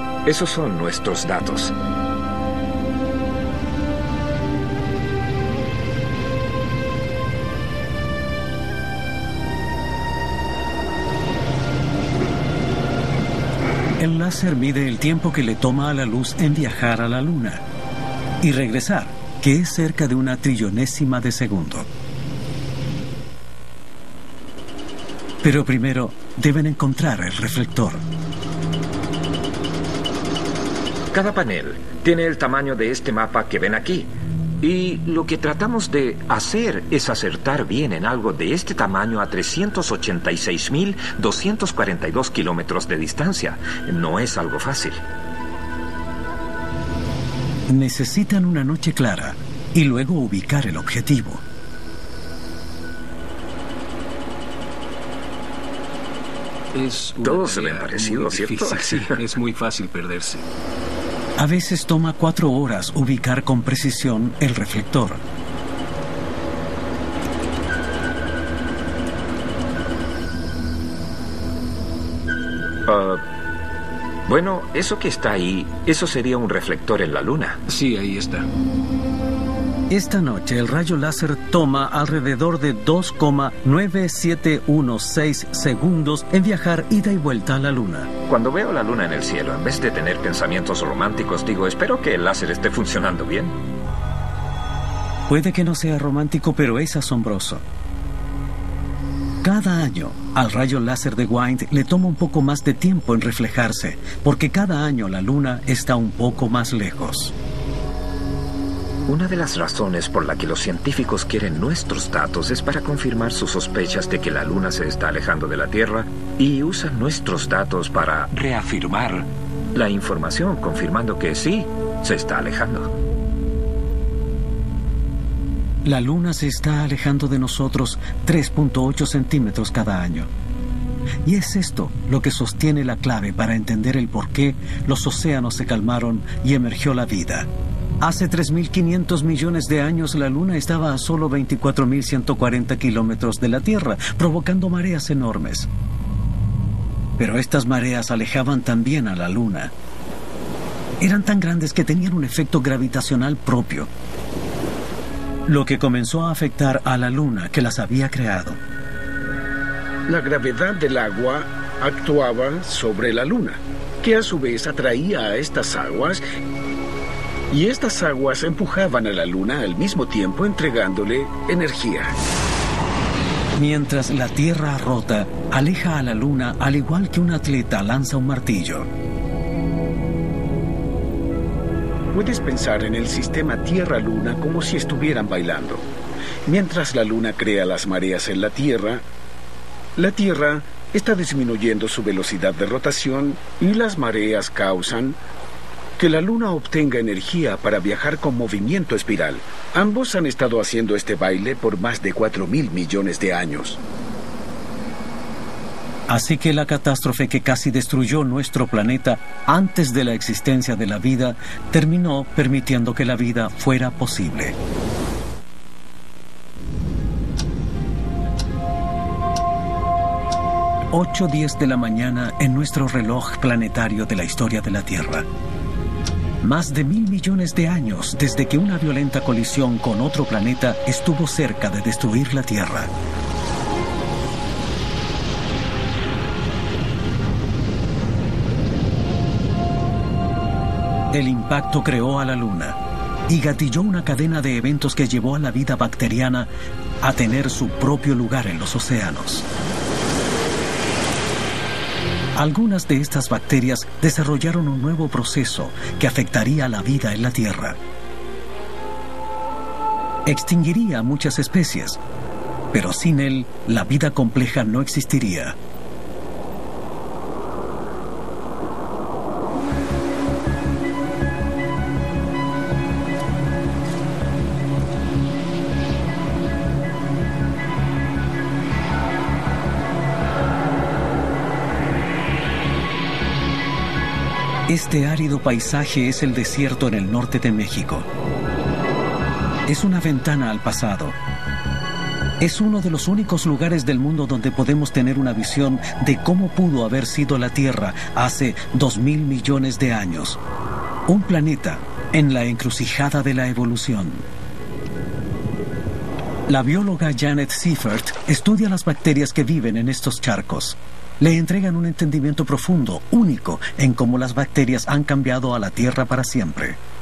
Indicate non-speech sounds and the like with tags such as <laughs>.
Esos son nuestros datos. El láser mide el tiempo que le toma a la luz en viajar a la luna y regresar que es cerca de una trillonésima de segundo. Pero primero deben encontrar el reflector. Cada panel tiene el tamaño de este mapa que ven aquí. Y lo que tratamos de hacer es acertar bien en algo de este tamaño a 386.242 kilómetros de distancia. No es algo fácil. Necesitan una noche clara y luego ubicar el objetivo. Es Todos se ven parecidos, muy ¿cierto? difícil, Sí, <laughs> es muy fácil perderse. A veces toma cuatro horas ubicar con precisión el reflector. Ah, bueno, eso que está ahí, eso sería un reflector en la luna. Sí, ahí está. Esta noche el rayo láser toma alrededor de 2,9716 segundos en viajar ida y vuelta a la Luna. Cuando veo la luna en el cielo, en vez de tener pensamientos románticos, digo, espero que el láser esté funcionando bien. Puede que no sea romántico, pero es asombroso. Cada año, al rayo láser de Wind le toma un poco más de tiempo en reflejarse, porque cada año la Luna está un poco más lejos. Una de las razones por la que los científicos quieren nuestros datos es para confirmar sus sospechas de que la Luna se está alejando de la Tierra y usan nuestros datos para reafirmar la información, confirmando que sí, se está alejando. La Luna se está alejando de nosotros 3.8 centímetros cada año. Y es esto lo que sostiene la clave para entender el por qué los océanos se calmaron y emergió la vida. Hace 3.500 millones de años la Luna estaba a solo 24.140 kilómetros de la Tierra, provocando mareas enormes. Pero estas mareas alejaban también a la Luna. Eran tan grandes que tenían un efecto gravitacional propio, lo que comenzó a afectar a la Luna que las había creado. La gravedad del agua actuaba sobre la luna, que a su vez atraía a estas aguas y estas aguas empujaban a la luna al mismo tiempo entregándole energía. Mientras la Tierra rota, aleja a la Luna al igual que un atleta lanza un martillo. Puedes pensar en el sistema Tierra-Luna como si estuvieran bailando. Mientras la Luna crea las mareas en la Tierra, la Tierra está disminuyendo su velocidad de rotación y las mareas causan que la Luna obtenga energía para viajar con movimiento espiral. Ambos han estado haciendo este baile por más de 4 mil millones de años. Así que la catástrofe que casi destruyó nuestro planeta antes de la existencia de la vida terminó permitiendo que la vida fuera posible. Ocho diez de la mañana en nuestro reloj planetario de la historia de la Tierra. Más de mil millones de años desde que una violenta colisión con otro planeta estuvo cerca de destruir la Tierra. El impacto creó a la Luna y gatilló una cadena de eventos que llevó a la vida bacteriana a tener su propio lugar en los océanos. Algunas de estas bacterias desarrollaron un nuevo proceso que afectaría la vida en la Tierra. Extinguiría muchas especies, pero sin él la vida compleja no existiría. Este árido paisaje es el desierto en el norte de México. Es una ventana al pasado. Es uno de los únicos lugares del mundo donde podemos tener una visión de cómo pudo haber sido la Tierra hace dos mil millones de años. Un planeta en la encrucijada de la evolución. La bióloga Janet Seifert estudia las bacterias que viven en estos charcos le entregan un entendimiento profundo, único, en cómo las bacterias han cambiado a la Tierra para siempre.